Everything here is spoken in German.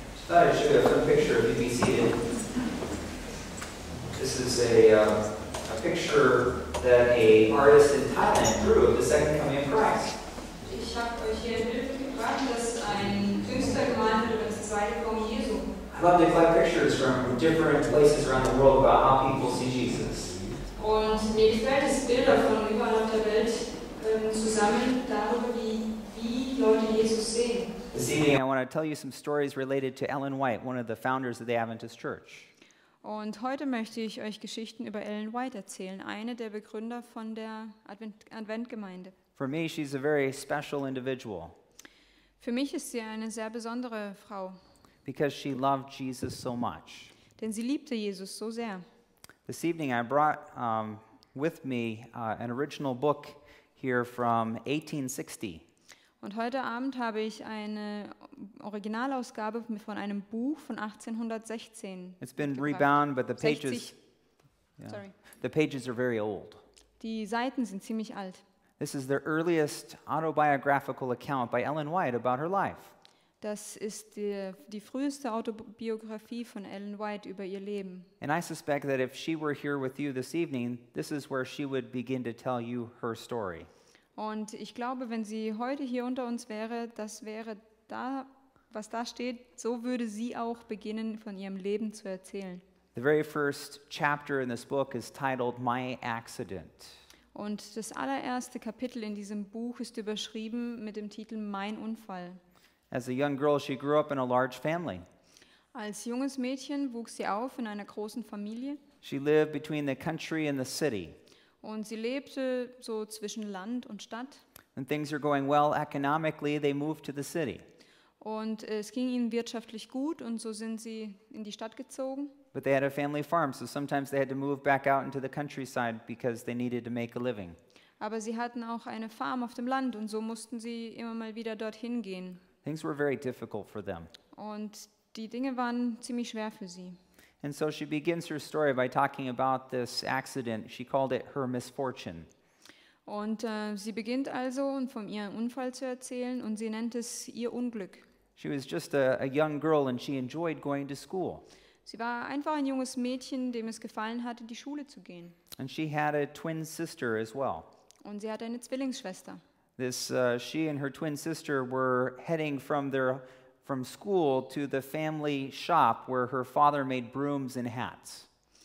Thought I'd show you a fun picture of you'd be seated. This is a, uh, a picture that a artist in Thailand drew of the second coming of Christ. Ich habe euch hier ein Bild mitgebracht, das ein Künstler gemalt hat über das zweite Kommen Jesu. I love to collect pictures from different places around the world about how people see Jesus. Und mir gefällt es, Bilder von überall auf der Welt ähm, zu sammeln, darüber, wie, wie Leute Jesus sehen. This evening, I want to tell you some stories related to Ellen White, one of the founders of the Adventist Church. Und heute möchte ich euch Geschichten über Ellen White erzählen, eine der Begründer von der Advent Adventgemeinde. For me, she's a very special individual Für mich ist sie eine sehr besondere Frau, because she loved Jesus so much. denn sie liebte Jesus so sehr. This evening, I brought um, with me uh, an original book here from 1860. Und heute Abend habe ich eine Originalausgabe von einem Buch von 1816. It's been rebound, but the pages, yeah, Sorry. the pages are very old. Die Seiten sind ziemlich alt. This is the earliest autobiographical account by Ellen White about her life. Das ist die, die früheste Autobiografie von Ellen White über ihr Leben. And I suspect that if she were here with you this evening, this is where she would begin to tell you her story. Und ich glaube, wenn sie heute hier unter uns wäre, das wäre da, was da steht, so würde sie auch beginnen, von ihrem Leben zu erzählen. The very first chapter in this book is titled My Accident. Und das allererste Kapitel in diesem Buch ist überschrieben mit dem Titel Mein Unfall. As a young girl, she grew up in a large family. Als junges Mädchen wuchs sie auf in einer großen Familie She lived between the country and the city. Und sie lebte so zwischen Land und Stadt. When things are going well economically, they moved to the city. Und es ging ihnen wirtschaftlich gut und so sind sie in die Stadt gezogen. But they had a family farm, so sometimes they had to move back out into the countryside because they needed to make a living. Aber sie hatten auch eine Farm auf dem Land und so mussten sie immer mal wieder dorthin gehen. Things were very difficult for them. Und die Dinge waren ziemlich schwer für sie. And so she begins her story by talking about this accident. She called it her misfortune. Und äh, sie beginnt also und von ihrem Unfall zu erzählen und sie nennt es ihr Unglück. She was just a, a young girl and she enjoyed going to school. Sie war einfach ein junges Mädchen, dem es gefallen hatte, die Schule zu gehen. And she had a twin sister as well. Und sie hatte eine Zwillingsschwester. This, uh, she and her twin sister were heading from their from school to the family shop where her father made brooms and hats.